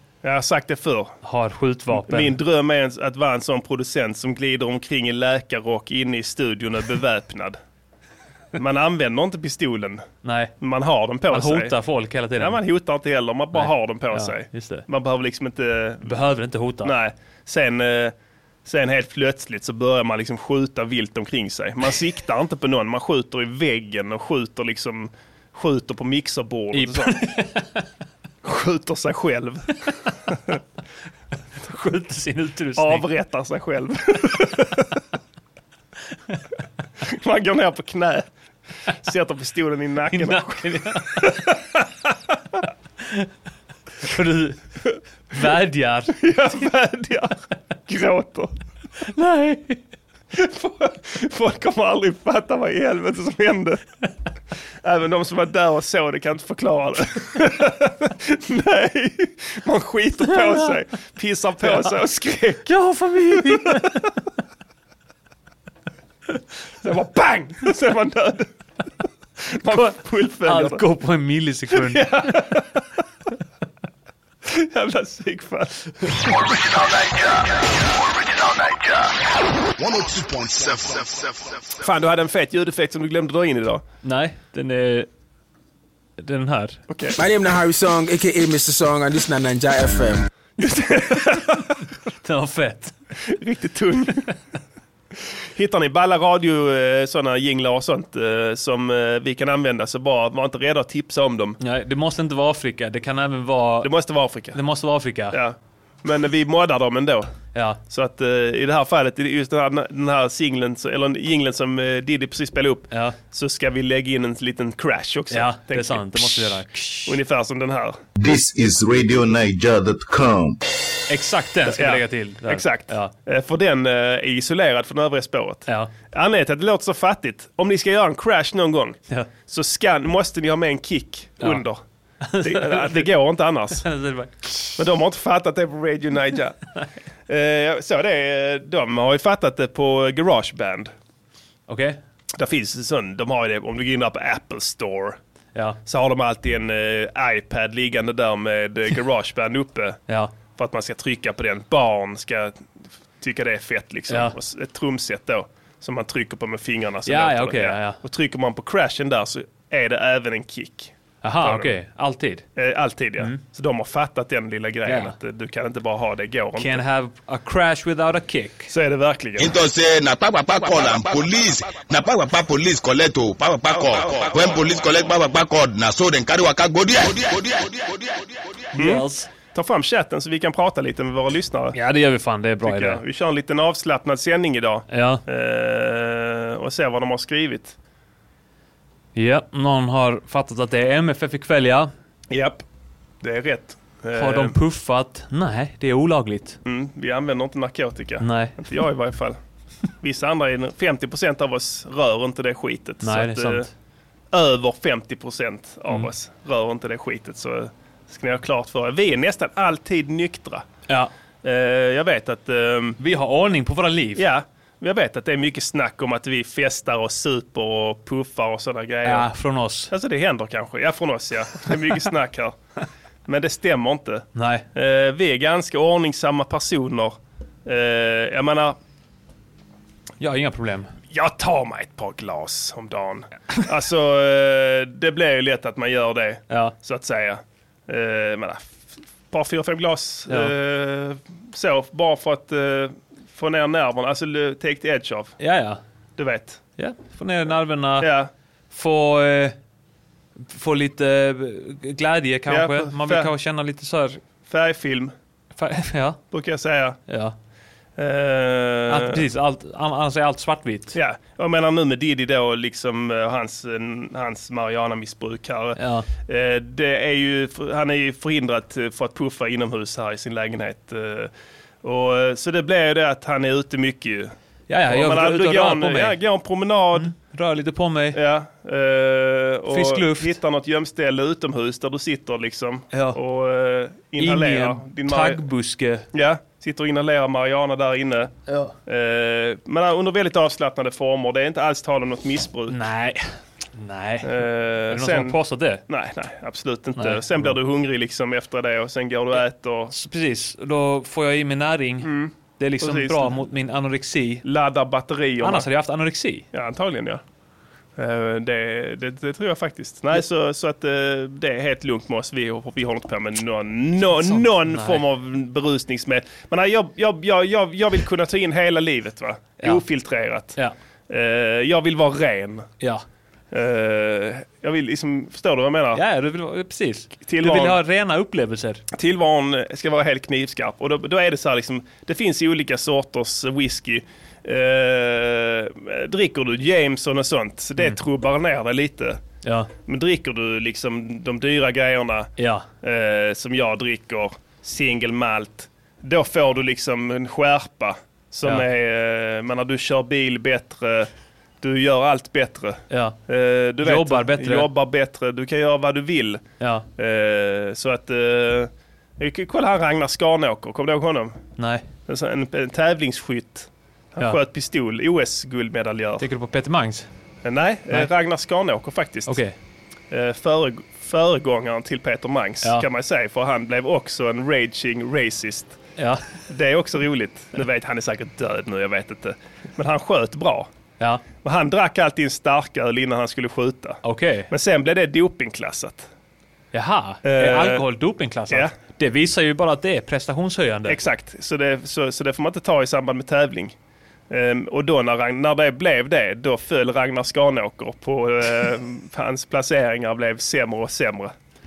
Jag har sagt det förr. har skjutvapen. Min dröm är ens att vara en sån producent som glider omkring i läkarrock inne i studion och är beväpnad. Man använder inte pistolen, Nej, men man har den på man sig. hotar folk hela tiden. Ja, man hotar inte heller, man bara Nej. har den på Ja, sig. Just det. Man behöver liksom inte... Behöver inte hota. Nej. Sen, eh, Sen helt plötsligt så börjar man liksom skjuta vilt omkring sig. Man siktar inte på någon, man skjuter i väggen och skjuter liksom skjuter på mixerbordet och sånt. Skjuter sig själv, Skjuter sin utrustning. avrättar sig själv. Man går ner på knä, sätter pistolen i I nacken. nacken. Och du vädjar. Jag vädjar, gråter. Nej. Folk kommer aldrig fatta vad i helvete som hände. Även de som var där och såg det kan inte förklara det. Nej, man skiter på sig, pissar på sig och skrek. Jag har familj. Sen var bang! Och Sen var man död. Man fullföljer Allt det. går på en millisekund. Jävla psykfall. 102.7. Fan, du hade en fet ljudeffekt som du glömde dra in idag. Nej, den är... Den här. My name is Harry Song, aka Mr. Song, and this is Nananja FM. Den var fett. Riktigt tung. Hittar ni balla radio, eh, sådana jinglar och sånt eh, som eh, vi kan använda så bara var inte rädda att tipsa om dem. Nej, det måste inte vara Afrika. Det kan även vara... Det måste vara Afrika. Det måste vara Afrika. Ja. Ja. Men eh, vi moddar dem ändå. Så att eh, i det här fallet, i just den här, den här singeln, så- eller jingeln som eh, Diddy precis spelade upp, Ja. så ska vi lägga in en liten crash också. Ja, det tänker är jag. sant. Det måste vi göra. Ungefär som den här. This is RadioNiger.com. Exakt den ska Ja, vi lägga till. där. Exakt. Ja. Eh, För den eh, är isolerad från övriga spåret. Ja. Anledningen till att det låter så fattigt, om ni ska göra en crash någon gång, Ja. så ska, måste ni ha med en kick under. Det, det går inte annars. Sen är det bara- Men de har inte fattat det på Radio Niger. Eh, jag såg det, eh, de har ju fattat det på Garageband. Okej. Där finns en sån, de har ju det, om du går in där på Apple Store Ja. så har de alltid en eh, iPad liggande där med eh, Garageband uppe. Ja. För att man ska trycka på den. Barn ska tycka det är fett liksom. Ja. Och s- ett trumset då. Som man trycker på med fingrarna. Så Ja, låter ja, det. okej, ja, ja. Och trycker man på crashen där så är det även en kick. Aha, de. okej. Alltid. Eh, alltid ja. Så de har fattat den lilla grejen. Mm. Ja. Att eh, du kan inte bara ha det, går inte. Can't have a crash without a kick. Så är det verkligen. Into say na power power call and police na power power police collect o power power call when police collect power power call na so dem carry waka go there. Yes. Ta fram chatten så vi kan prata lite med våra lyssnare. Ja, det gör vi fan. Det är bra tycker jag. idé. Vi kör en liten avslappnad sändning idag. Ja. Eh, och ser vad de har skrivit. ja, någon har fattat att det är MFF ikväll ja. Japp, det är rätt. Har Eh, de puffat? Nej, det är olagligt. mm, vi använder inte narkotika. Nej. Inte jag i varje fall. Vissa andra, är- 50% av oss rör inte det skitet. Nej, det är att, sant. Mm. eh, över 50% av oss rör inte det skitet. Så eh, ska ni ha klart för er. Vi är nästan alltid nyktra. Ja. Eh, jag vet att... ehm, Vi har ordning på våra liv. ja, jag vet att det är mycket snack om att vi festar och super och puffar och sådana grejer. Ja, från oss. Alltså det händer kanske. Ja, från oss ja. Det är mycket snack här. Men det stämmer inte. Nej. Eh, vi är ganska ordningsamma personer. Eh, jag menar, Jag har inga problem. jag tar mig ett par glas om dagen. Alltså, eh, det blir ju lätt att man gör det, Ja. så att säga. Eh, Jag menar, f- bara fyra, fem glas. Ja. eh, Så, bara för att eh, få ner nerverna. Alltså, le- take the edge off. Ja, ja. Du vet. Ja, få ner nerverna. Ja, Få... Eh, få lite eh, glädje kanske. Ja, Man vill fair. kanske känna lite så här... färgfilm, fa- Ja, brukar jag säga. ja. Eh, Allt, precis. Allt, an- annars är allt svartvitt. Ja, jag menar nu med Diddy då, liksom eh, hans, eh, hans marijuanamissbruk här. Ja. Eh, Det är ju, han är ju förhindrad eh, för att puffa inomhus här i sin lägenhet. eh, Och, eh, så det blir ju det att han är ute mycket ju. Ja, ja, jag Men går han- ut och går en- rör på mig. Mm. Ja, går en promenad. Rör lite på mig. Ja, eh, och Frisk luft. hittar något gömställe utomhus där du sitter liksom. Ja. Och eh, In i inhalerar. en din mari- taggbuske. Ja, sitter och inhalerar marijuana där inne. Ja. Eh, men under väldigt avslappnade former. Det är inte alls tal om något missbruk. Nej. Nej. Eh, Mm. Är det någon som sen, har påstått det? nej, nej, absolut inte. Nej. Sen blir du hungrig liksom efter det och sen går du och äter, Så Precis, då får jag i mig näring. Det är liksom Mm. Precis. bra mot min anorexi. laddar batterierna. Annars hade jag haft anorexi. Ja, antagligen ja. Eh, Det, det, det tror jag faktiskt. Nej, så, så att eh, det är helt lugnt med oss. Vi, vi håller inte på med någon, någon, någon form av berusningsmedel. Men nej, jag, jag, jag, jag, jag vill kunna ta in hela livet, va? Ja. Ofiltrerat. Ja. Eh, jag vill vara ren. Ja. Eh, jag vill liksom, förstår du vad jag menar? Ja, du vill, vara- precis. Du vill Tillvaron- ha rena upplevelser. Tillvaron ska vara helt knivskarp. Och då, då är det så här liksom, det finns ju olika sorters whisky. Eh, dricker du Jameson och sånt, så det Mm. trubbar ner dig lite. Ja. Men dricker du liksom de dyra grejerna Ja. eh, som jag dricker, single malt, då får du liksom en skärpa. Som Ja. är, eh, menar du kör bil bättre, du gör allt bättre. Ja. Eh, du vet, Jobbar bättre. Jobbar bättre, du kan göra vad du vill. Ja. Eh, så att, eh, jag kan- kolla här Ragnar Skanåker, kommer du ihåg honom? Nej. En, sån- en, en tävlingsskytt. Han Ja. sköt pistol, OS-guldmedaljör. Tänker du på Peter Mangs? Eh, Nej, Nej. eh, Ragnar Skanåker faktiskt. Okej. Eh, före, föregångaren till Peter Mangs Ja. kan man säga, för han blev också en raging racist. Ja. Det är också roligt. Nu vet han är säkert död nu, jag vet inte. Men han sköt bra. Ja. Och han drack alltid en starköl innan han skulle skjuta. Okej. Men sen blev det dopingklassat. Jaha. Är Eh, alkohol dopingklassat? ja. Det visar ju bara att det är prestationshöjande. Exakt, så det, så, så det får man inte ta i samband med tävling. Ehm, och då när, Ragn- när det blev det, då föll Ragnar Skanåker på eh, hans placeringar blev sämre och sämre.